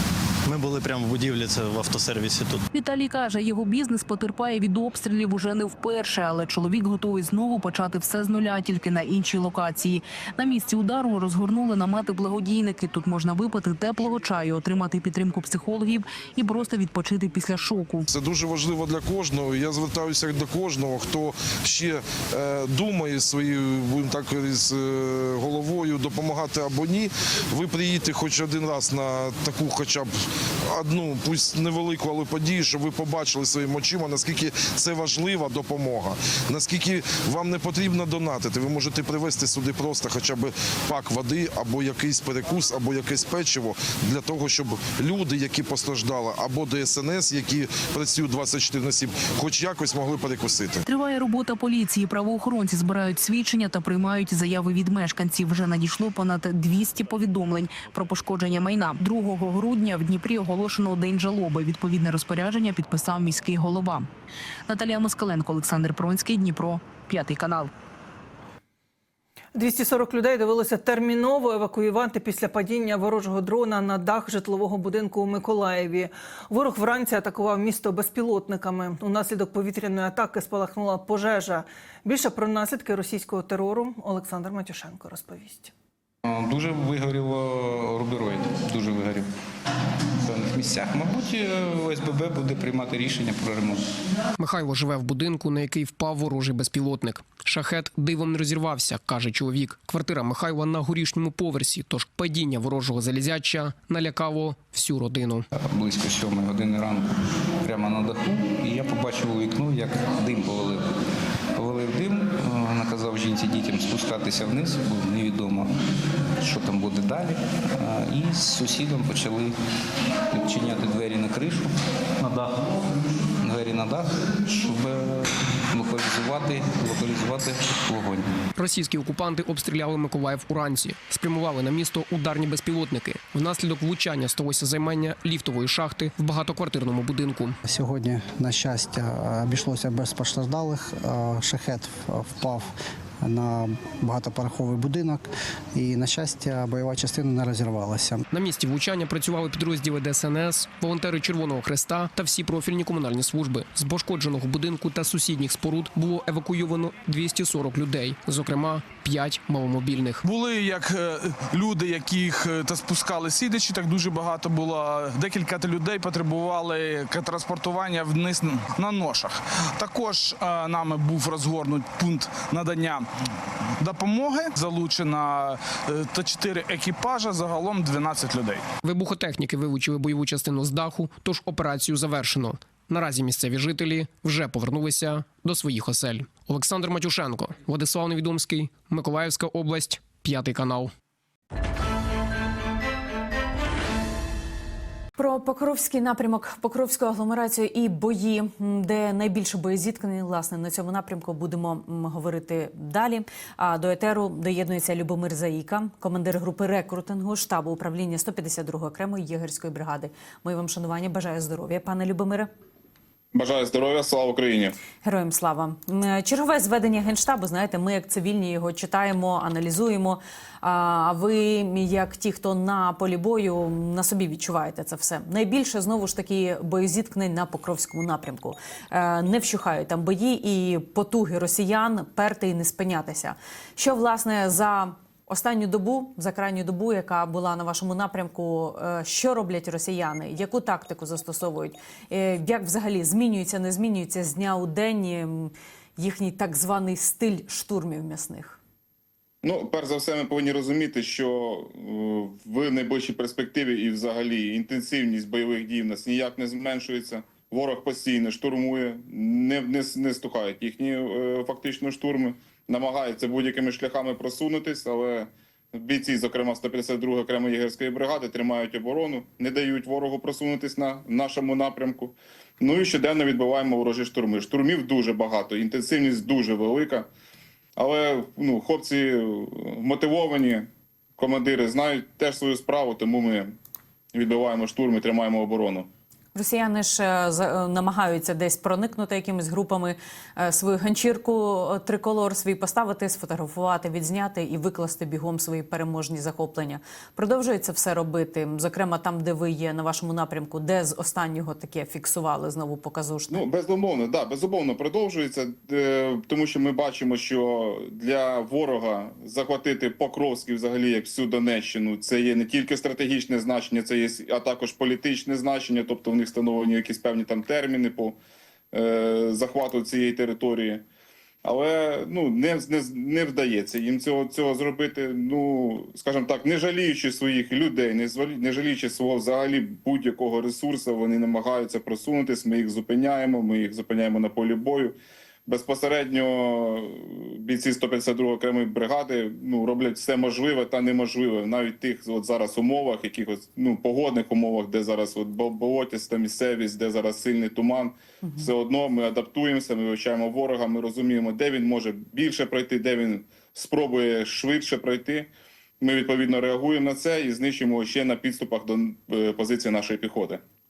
Ми були прямо в будівлі, це в автосервісі тут. Віталій каже, його бізнес потерпає від обстрілів уже не вперше, але чоловік готовий знову почати все з нуля, тільки на іншій локації. На місці удару розгорнули намети благодійники. Тут можна випити теплого чаю, отримати підтримку психологів і просто відпочити після шоку. Це дуже важливо для кожного. Я звертаюся до кожного, хто ще е, думає своєю будемо так з е, головою допомагати або ні. Ви приїдете хоч один раз на таку, хоча б одну, пусть невелику, але подію, щоб ви побачили своїми очима, наскільки це важлива допомога, наскільки вам не потрібно донатити. Ви можете привезти сюди просто хоча б пак води, або якийсь перекус, або якесь печиво для того, щоб люди, які постраждали, або ДСНС, які працюють 24 на 7, хоч якось могли перекусити. Триває робота поліції. Правоохоронці збирають свідчення та приймають заяви від мешканців. Вже надійшло понад 200 повідомлень про пошкодження майна. 2 грудня в Дніпрі оголошено день жалоби. Відповідне розпорядження підписав міський голова. Наталія Москаленко, Олександр Пронський, Дніпро, п'ятий канал. 240 людей довелося терміново евакуювати після падіння ворожого дрона на дах житлового будинку у Миколаєві. Ворог вранці атакував місто безпілотниками. Унаслідок повітряної атаки спалахнула пожежа. Більше про наслідки російського терору Олександр Матюшенко розповість. Дуже вигоріло рубероїд, дуже вигорів в певних місцях. Мабуть, ОСББ буде приймати рішення про ремонт. Михайло живе в будинку, на який впав ворожий безпілотник. Шахет дивом не розірвався, каже чоловік. Квартира Михайла на горішньому поверсі, тож падіння ворожого залізяча налякало всю родину. Близько сьомої години ранку прямо на даху, і я побачив у вікно, як дим повалив. Повалив дим, е, жінці дітям спускатися вниз, бо невідомо, що там буде далі. І з сусідом почали відчиняти двері на кришу, на дах. Двері на дах, щоб локалізувати, локалізувати вогонь. Російські окупанти обстріляли Миколаїв уранці, спрямували на місто ударні безпілотники. Внаслідок влучання сталося займання ліфтової шахти в багатоквартирному будинку. Сьогодні, на щастя, обійшлося без постраждалих. Шахет впав на багатоповерховий будинок, і на щастя, бойова частина не розірвалася. На місці влучання працювали підрозділи ДСНС, волонтери Червоного Хреста та всі профільні комунальні служби. З пошкодженого будинку та сусідніх споруд було евакуйовано 240 людей, зокрема п'ять маломобільних. Були як е, люди, яких е, та спускали сидячи, так дуже багато було. Декілька людей потребували транспортування вниз на ношах. Також е, нами був розгорнут пункт надання допомоги. Залучено та 4 екіпажа, загалом 12 людей. Вибухотехніки вилучили бойову частину з даху, тож операцію завершено. Наразі місцеві жителі вже повернулися до своїх осель. Олександр Матюшенко, Владислав Невідомський, Миколаївська область, п'ятий канал. Про Покровський напрямок, Покровську агломерацію і бої, де найбільше боєзіткнень, власне, на цьому напрямку будемо говорити далі. А до етеру доєднується Любомир Заїка, командир групи рекрутингу штабу управління 152 окремої єгерської бригади. Моє вам шанування, бажаю здоров'я, пане Любомире. Бажаю здоров'я, слава Україні. Героям слава. Чергове зведення генштабу. Знаєте, ми як цивільні його читаємо, аналізуємо. А ви, як ті, хто на полі бою, на собі відчуваєте це все. Найбільше знову ж таки боєзіткнень на Покровському напрямку. Е, Не вщухають там бої і потуги росіян перти і не спинятися. Що власне за Останню добу, за крайню добу, яка була на вашому напрямку, е, що роблять росіяни? Яку тактику застосовують? Е, Як взагалі змінюється, не змінюється з дня у день їхній так званий стиль штурмів м'ясних? Ну, перш за все, ми повинні розуміти, що е, в найближчій перспективі і взагалі інтенсивність бойових дій в нас ніяк не зменшується. Ворог постійно штурмує, не, не, не стухають їхні фактично штурми, намагаються будь-якими шляхами просунутись, але бійці, зокрема 152 окремої єгерської бригади, тримають оборону, не дають ворогу просунутись на нашому напрямку. Ну і щоденно відбиваємо ворожі штурми. Штурмів дуже багато, інтенсивність дуже велика. Але ну, хлопці е, мотивовані, командири знають теж свою справу, тому ми відбиваємо штурм і тримаємо оборону. Росіяни ж е, е, намагаються десь проникнути якимись групами е, свою ганчірку триколор свій поставити, сфотографувати, відзняти і викласти бігом свої переможні захоплення. Продовжується все робити, зокрема там, де ви є на вашому напрямку, де з останнього таке фіксували знову показушне. Ну, безумовно, да, безумовно продовжується, тому що ми бачимо, що для ворога захватити Покровський, взагалі, як всю Донеччину, це є не тільки стратегічне значення, це є а також політичне значення, тобто в них встановлені якісь певні там терміни по е, захвату цієї території. Але ну не, не, не вдається їм цього цього зробити. Ну скажімо так, не жаліючи своїх людей, не звалі- не жаліючи свого взагалі будь-якого ресурсу, вони намагаються просунутись. Ми їх зупиняємо. Ми їх зупиняємо на полі бою. Безпосередньо бійці 152 окремої бригади ну роблять все можливе та неможливе, навіть тих от зараз умовах, якихось ну погодних умовах, де зараз от бо- болотиста місцевість, де зараз сильний туман. Все одно ми адаптуємося, ми вивчаємо ворога. Ми розуміємо, де він може більше пройти, де він спробує швидше пройти. Ми відповідно реагуємо на це і знищуємо ще на підступах до е, позиції нашої піхоти.